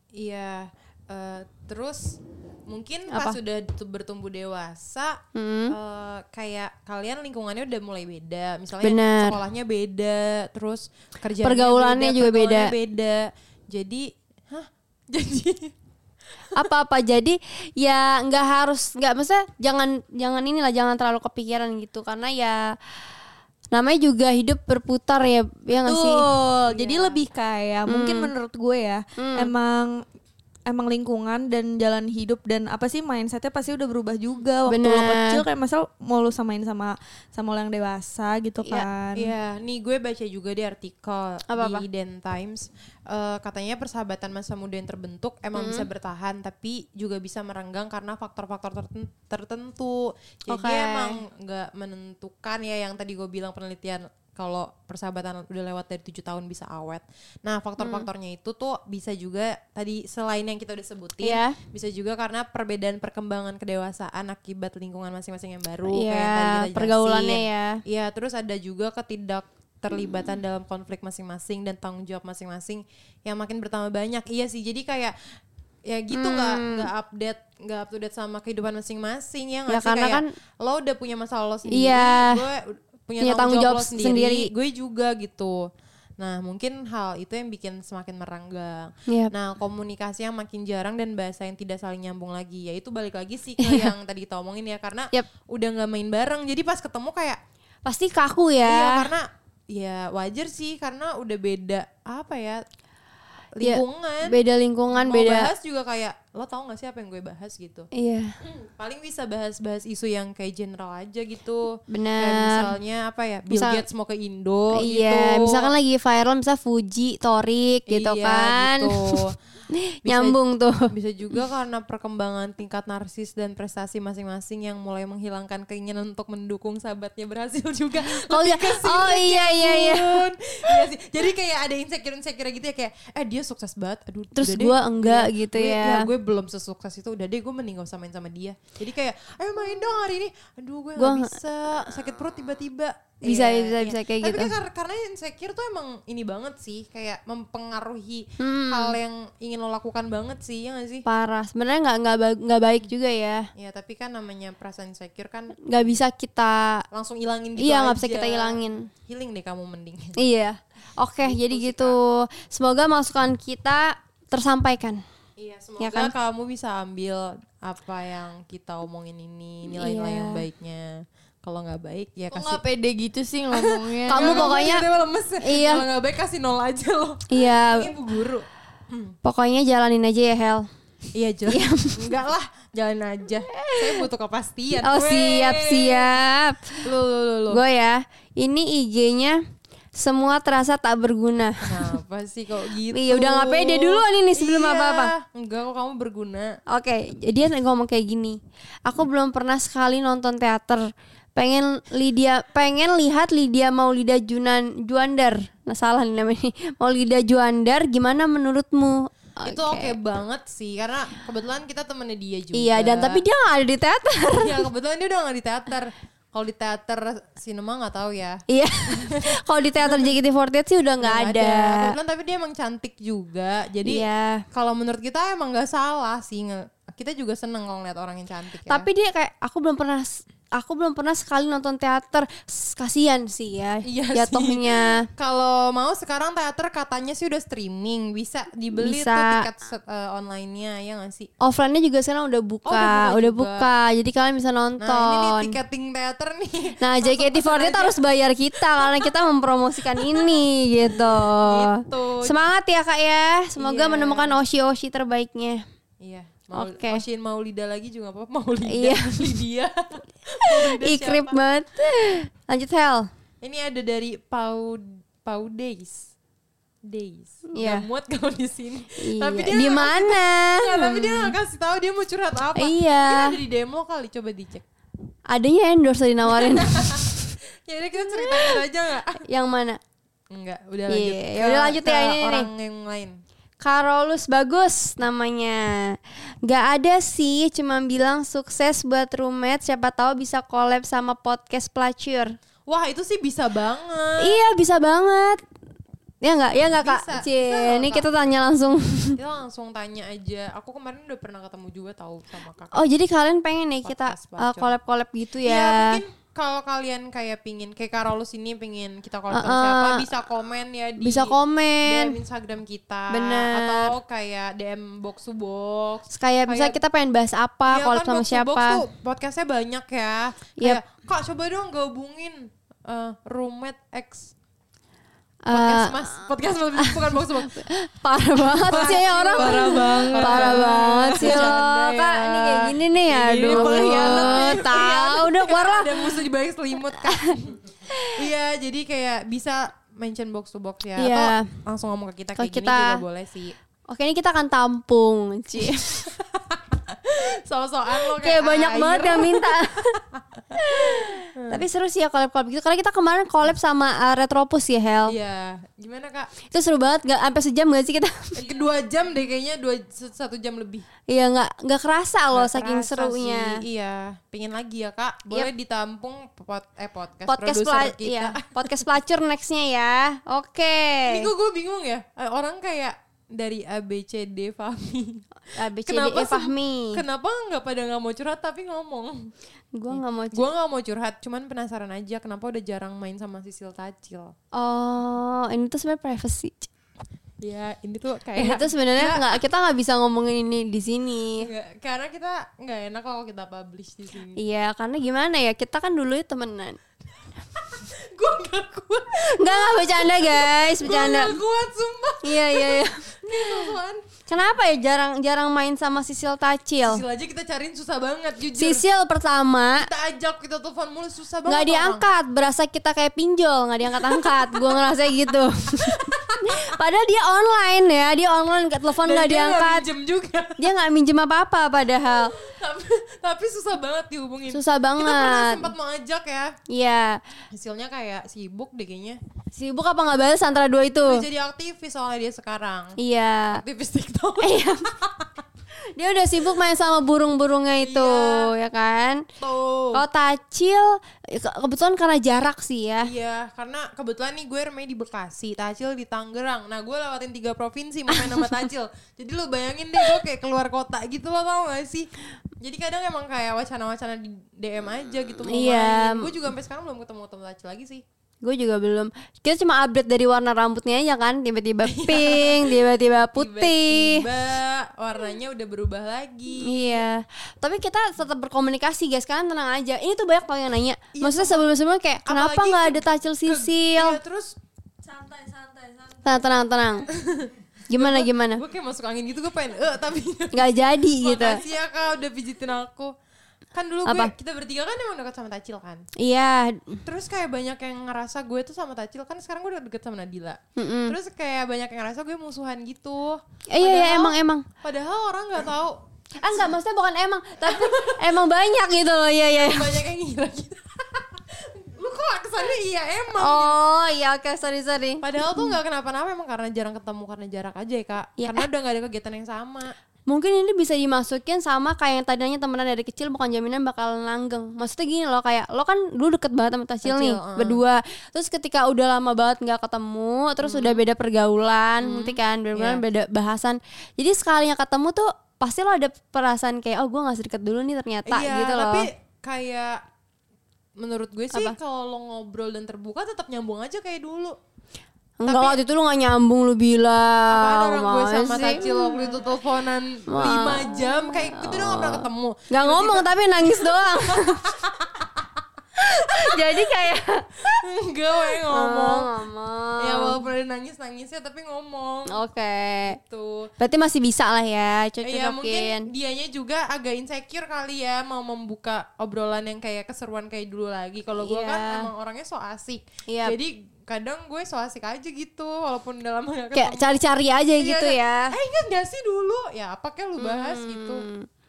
iya eh, terus mungkin Apa? pas sudah tu- bertumbuh dewasa Hmm. eh, kayak kalian lingkungannya udah mulai beda misalnya Benar. sekolahnya beda terus kerjaan Pergaulannya juga beda. beda jadi hah jadi Apa-apa jadi ya nggak harus nggak maksudnya jangan jangan inilah jangan terlalu kepikiran gitu karena ya namanya juga hidup berputar ya ya nggak sih? Betul. Jadi lebih kayak mungkin menurut gue ya emang emang lingkungan dan jalan hidup dan apa sih mindsetnya pasti udah berubah juga waktu lo Bener. kecil kayak misal mau lo samain sama sama orang dewasa gitu Iya, kan. Iya, nih gue baca juga di artikel Apa-apa? di Den Times, eh, katanya persahabatan masa muda yang terbentuk emang Hmm. bisa bertahan, tapi juga bisa merenggang karena faktor-faktor terten- tertentu. Jadi Oke. emang nggak menentukan ya yang tadi gue bilang penelitian kalau persahabatan udah lewat dari tujuh tahun bisa awet. Nah faktor-faktornya itu tuh bisa juga tadi selain yang kita udah sebutin, Iya. bisa juga karena perbedaan perkembangan kedewasaan akibat lingkungan masing-masing yang baru. kayak yang Iya, tadi kita jelasin. pergaulannya ya. Iya, terus ada juga ketidak terlibatan dalam konflik masing-masing dan tanggung jawab masing-masing yang makin bertambah banyak. Iya sih, jadi kayak ya gitu nggak nggak update nggak up to date sama kehidupan masing-masing ya nggak Ya, sih karena kayak kan- lo udah punya masalah lo sendiri, Iya. gue punya, Punya tanggung jawab, lo tanggung jawab sendiri, sendiri. gue juga gitu. Nah mungkin hal itu yang bikin semakin merenggang. Yep. Nah komunikasi yang makin jarang dan bahasa yang tidak saling nyambung lagi, ya itu balik lagi sih ke yang tadi kita omongin ya karena Yep. udah nggak main bareng, jadi pas ketemu kayak Pasti kaku Iya ya. karena ya wajar sih karena udah beda apa ya Ya, lingkungan. beda lingkungan, Mau beda. bahas juga kayak lo tau gak sih apa yang gue bahas gitu. Iya, Paling bisa bahas-bahas isu yang kayak general aja gitu. Kayak benar. misalnya apa ya Bill Misal- Gates mau ke Indo Iya, gitu. misalkan lagi viral misal Fuji, Torik gitu Iya, kan. gitu. Nyambung tuh. Bisa juga karena perkembangan tingkat narsis dan prestasi masing-masing yang mulai menghilangkan keinginan untuk mendukung sahabatnya berhasil juga. Oh, Lebih iya. Oh, iya, iya, iya. Iya sih. Jadi kayak ada insecure insecure gitu ya kayak eh dia sukses banget. Aduh, Terus gua enggak Iya, gitu gue- ya. gue belum sesukses itu. Udah deh gue mending gak usah main sama dia. Jadi kayak ayo main dong hari ini. Aduh gue Gua gak bisa. Sakit perut tiba-tiba. Bisa, Iya, bisa, iya. bisa kayak Tapi gitu. kan kar- karena insecure tuh emang ini banget sih kayak mempengaruhi Hmm. hal yang ingin lo lakukan banget sih ya gak sih? Parah. Sebenarnya nggak nggak ba- nggak baik juga ya. Ya tapi kan namanya perasaan insecure kan Nggak bisa kita. langsung hilangin gitu Iya nggak bisa kita hilangin. Healing deh kamu mending. Iya. Oke, jadi gitu. Semoga masukan kita tersampaikan. Iya semoga Ya kan? kamu bisa ambil apa yang kita omongin ini nilai-nilai Iya. yang baiknya. Kalau nggak baik ya Kok kasih. nggak pede gitu sih ngomongnya? Kamu Ya, pokoknya- lemes. Iya. Kalau nggak baik kasih nol aja loh. Iya, Ini bu guru. pokoknya jalanin aja ya Hel. Iya jelas. Enggak lah, jalan aja. Saya butuh kepastian. Oh Weh. siap siap. Lu lu lu lu. Gue ya. Ini IG-nya semua terasa tak berguna. Kenapa sih kok gitu? Iya, udah nggak pede duluan ini sebelum Iya. apa-apa. Enggak kok kamu berguna. Oke, jadi dia ngomong kayak gini. Aku belum pernah sekali nonton teater. Pengen Lydia, pengen lihat Lydia Maulida Junan Juandar. Nah salah nih namanya. Maulida Juandar, gimana menurutmu? Itu oke banget sih karena kebetulan kita temennya dia juga. Iya, dan tapi dia gak ada di teater. Iya kebetulan dia udah gak di teater. Kalau di teater sinema nggak tahu ya. Iya. Kalau di teater JKT48 sih udah nggak ada. Kebetulan tapi dia emang cantik juga. Jadi Iya. kalau menurut kita emang nggak salah sih. Kita juga seneng kalau ngeliat orang yang cantik ya. Tapi dia kayak aku belum pernah aku belum pernah sekali nonton teater. Kasian sih ya Iya jatuhnya. Kalau mau sekarang teater katanya sih udah streaming, bisa dibeli Bisa. tuh tiket eh, online-nya ya nggak sih? Offline-nya juga sekarang udah buka, Oh, udah buka udah juga. buka. Jadi kalian bisa nonton. Nah ini nih tiketing teater nih. Nah, JKT48 harus bayar kita karena kita mempromosikan ini gitu. Gitu. Semangat ya Kak ya. Semoga Iya. menemukan oshi-oshi terbaiknya. Iya. Mau Oke. Ocean Maulida lagi juga apa apa Maulida. Iya. Lydia. Ikrip banget. Lanjut Hel. Ini ada dari Pau Pau Days. Days. Iya. Gak muat kalau di sini. Iya. Tapi dia Di nggak mana? Nggak, tapi dia gak kasih tahu dia mau curhat apa. Iya. Kita ada di demo kali coba dicek. Adanya endorse dinawarin. Ya udah kita ceritain aja nggak? Yang mana? Enggak, udah Iya, lanjut. ya Ke- udah lanjut ya, ke ini nih. orang yang lain. Karolus bagus namanya. Gak ada sih, cuma bilang sukses buat roommate. Siapa tahu bisa collab sama podcast pelacur. Wah itu sih bisa banget. Iya bisa banget. Ya nggak, ya nggak kak. Bisa, Cie, bisa loh, ini Kak. kita tanya langsung. Kita langsung tanya aja. Aku kemarin udah pernah ketemu juga tahu sama kakak. Oh jadi kalian pengen nih kita uh, collab-collab gitu Iya ya? mungkin kalau kalian kayak pingin kayak Karolus ini pingin kita sama Uh-uh. siapa bisa komen ya di Bisa komen. DM Instagram kita Bener. atau kayak DM box to box. Kayak bisa Kayak- kita pengen bahas apa, Iya collab kan, sama box siapa? box tuh podcastnya banyak ya. Yep. Kayak kak coba dong gabungin eh, roommate X Eh, podcast mas podcast mas bukan box box. parah banget sih ya orang. Parah banget. Parah banget sih lo. Kak, ya. ini kayak gini nih Ini aduh. nih, Tahu udah keluar lah. Ada musuh di balik selimut kan. iya, jadi kayak bisa mention box to box ya. Iya. Atau langsung ngomong ke kita kayak gini kita. juga boleh sih. Oke ini kita akan tampung, Ci. So-soan lo Kayak banyak air. banget yang minta. Tapi seru sih ya collab-collab gitu. Karena kita kemarin collab sama uh, Retropus ya Hel. Iya, gimana kak? Itu seru banget. Gak sampai sejam gak sih kita? Eh, Kedua jam deh kayaknya dua satu jam lebih. Iya nggak nggak kerasa loh Nggak saking kerasa serunya. sih, Iya, pingin lagi ya kak. Boleh ditampung pot eh podcast, Podcast produser kita. iya, podcast pelacur nextnya ya. Oke. Ini gue gue bingung ya. Eh, Orang kayak dari A B C D Fahmi. ABCD Kenapa E sem- Fahmi. Kenapa nggak pada nggak mau curhat tapi ngomong? Gue nggak mau. Gue nggak mau curhat, cuman penasaran aja kenapa udah jarang main sama Sisil Tacil. Oh, ini tuh sebenarnya privacy. Ya, ini tuh Ini kayak tuh sebenarnya nggak kita nggak bisa ngomongin ini di sini. Nggak, karena kita nggak enak kalau kita publish di sini. Iya, karena gimana ya? Kita kan dulu temenan. Gue gak kuat, Enggak enggak bercanda guys, gue bercanda. gak kuat sumpah. Iya iya iya. Kenapa ya jarang jarang main sama Sisil Tacil? Sisil aja kita cariin susah banget jujur. Sisil pertama Kita ajak kita telepon mulu susah banget. orang. diangkat, berasa kita kayak pinjol nggak diangkat-angkat. Gua ngerasa gitu. Padahal dia online ya, dia online ke telepon nggak dia diangkat. minjem juga. Dia nggak minjem apa-apa padahal. Tapi, susah banget dihubungin. Susah Kita pernah banget. sempat mau ajak ya. Iya. Hasilnya kayak sibuk deh kayaknya. Sibuk apa nggak balas antara dua itu? Udah jadi aktivis soalnya dia sekarang. Iya. Aktivis TikTok. Iya. Dia udah sibuk main sama burung-burungnya itu, Iya. ya kan? Tuh. Kalau Tacil ke- kebetulan karena jarak sih ya. Iya, karena kebetulan nih gue remeh di Bekasi, Tacil di Tangerang. Nah, gue lewatin tiga provinsi mau main sama Tacil. Jadi lu bayangin deh gue kayak keluar kota gitu lo tau gak sih? Jadi kadang emang kayak wacana-wacana di DM aja gitu mau Iya. main. Gue juga sampai sekarang belum ketemu ketemu Tacil lagi sih. Gue juga belum. Kita cuma update dari warna rambutnya aja kan, tiba-tiba pink, tiba-tiba putih. Tiba-tiba warnanya udah berubah lagi. Iya, tapi kita tetap berkomunikasi guys. Kalian tenang aja. Ini tuh banyak orang yang nanya. Iya, Maksudnya sebelum-sebelumnya kayak kenapa Apalagi nggak ada tacil sisil? Iya, terus Santai, santai, santai. Tenang, tenang, tenang. Gimana gimana? gue kayak masuk angin gitu gue pengen eh tapi Nggak jadi gitu. makasih ya kak udah pijitin aku. Kan dulu Apa? gue kita bertiga kan emang dekat sama Tacil kan. Iya. Terus kayak banyak yang ngerasa gue tuh sama Tacil kan sekarang gue udah deket sama Nadila. Mm-mm. Terus kayak banyak yang ngerasa gue musuhan gitu. Eh, iya, iya emang emang. Padahal orang nggak tahu Ah enggak, maksudnya bukan emang, tapi emang banyak gitu loh. Iya, iya. banyak yang ngira gitu. Lu kok kesannya iya emang. Oh, iya oke, sorry sorry. Padahal tuh nggak kenapa-napa emang karena jarang ketemu karena jarak aja ya kak. Ya. Karena udah nggak ada kegiatan yang sama. Mungkin ini bisa dimasukin sama kayak yang tadinya temenan dari kecil bukan jaminan bakalan langgeng. Maksudnya gini loh kayak lo kan dulu deket banget sama Tacil, nih uh. berdua. Terus ketika udah lama banget nggak ketemu, terus udah beda pergaulan, nanti kan pergaulan, Iya. beda bahasan. Jadi sekalinya ketemu tuh pasti lo ada perasaan kayak oh gue nggak sedekat dulu nih ternyata iya, gitu loh. tapi kayak menurut gue sih kalau lo ngobrol dan terbuka tetap nyambung aja kayak dulu. Enggak waktu itu lu gak nyambung lu bilang. Apaan orang gue sama sih? Tacil waktu itu teleponan 5 jam kayak kita udah gak pernah ketemu. Gak ngomong tapi nangis doang. Jadi kayak Enggak we ngomong. Oh, ngomong. Ya walaupun ada nangis nangisnya tapi ngomong. Oke. Tuh. Berarti masih bisa lah ya Ya mungkin cocokin. dianya juga agak insecure kali ya mau membuka obrolan yang kayak keseruan kayak dulu lagi. Kalau gue Iya. kan emang orangnya so asik. Iya. Jadi kadang gue so asik aja gitu walaupun ketemu. Kayak cari-cari aja Iya, gitu ya. Eh ingat gak sih dulu? Ya apa kayak lu bahas gitu. Hmm.